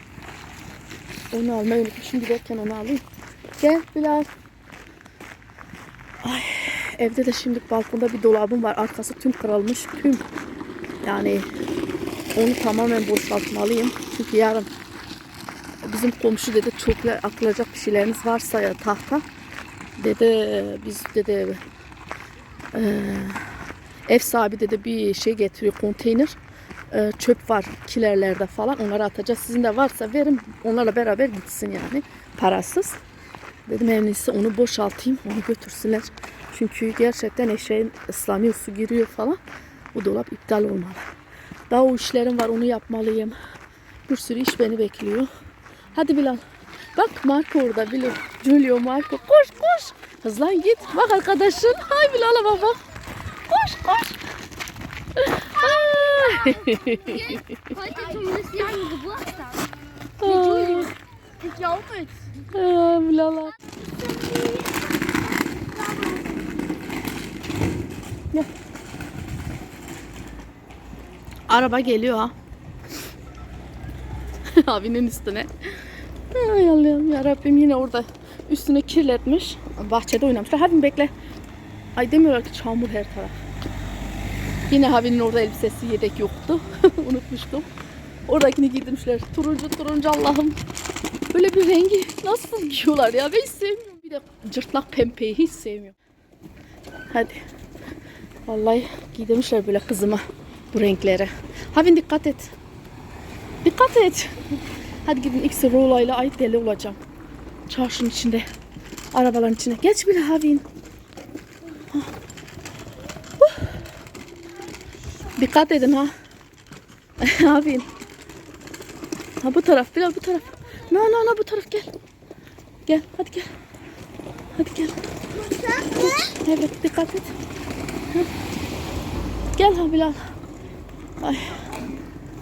Onu almayı unutmuşum. Giderken onu alayım. Gel Bilal. Ay, evde de şimdi balkonda bir dolabım var. Arkası tüm kırılmış. Tüm. Yani onu tamamen boşaltmalıyım. Çünkü yarın bizim komşu dedi çok atılacak bir şeyleriniz varsa ya tahta. Dedi biz dedi eee, ev sahibi dedi bir şey getiriyor konteyner. Eee, çöp var kilerlerde falan onları atacağız. Sizin de varsa verin onlarla beraber gitsin yani parasız. Dedim en iyisi onu boşaltayım onu götürsünler. Çünkü gerçekten eşeğin ıslanıyor su giriyor falan. Bu dolap iptal olmalı. Daha o işlerim var onu yapmalıyım. Bir sürü iş beni bekliyor. Hadi Bilal. Bak Marco orada Bilal. Julio Marco. Koş koş. Hızlan git. Bak arkadaşın. Hay Bilal'a bak bak. Koş koş. Heute zumindest lange Geburtstag. Ay. Ich glaube es. Ay, Araba geliyor ha. Abinin üstüne. Ay Allah'ım ya Rabbim yine orada üstünü kirletmiş. Bahçede oynamışlar. Hadi bekle. Ay demiyorlar ki çamur her taraf. Yine Havi'nin orada elbisesi yedek yoktu. Unutmuştum. Oradakini giydirmişler. Turuncu turuncu Allah'ım. Böyle bir rengi nasıl giyiyorlar ya? Ben hiç sevmiyorum. Bir de cırtlak pembeyi hiç sevmiyorum. Hadi. Vallahi giydirmişler böyle kızıma bu renkleri. Havin dikkat et. Dikkat et. Hadi gidin ikisi rolayla ay deli olacağım. Çarşının içinde. Arabaların içine. Geç bile Havin. Huh. Dikkat edin ha. Havin. Ha bu taraf biraz bu taraf. No no no bu taraf gel. Gel hadi gel. Hadi gel. Evet dikkat et. Gel ha Bilal. Ay.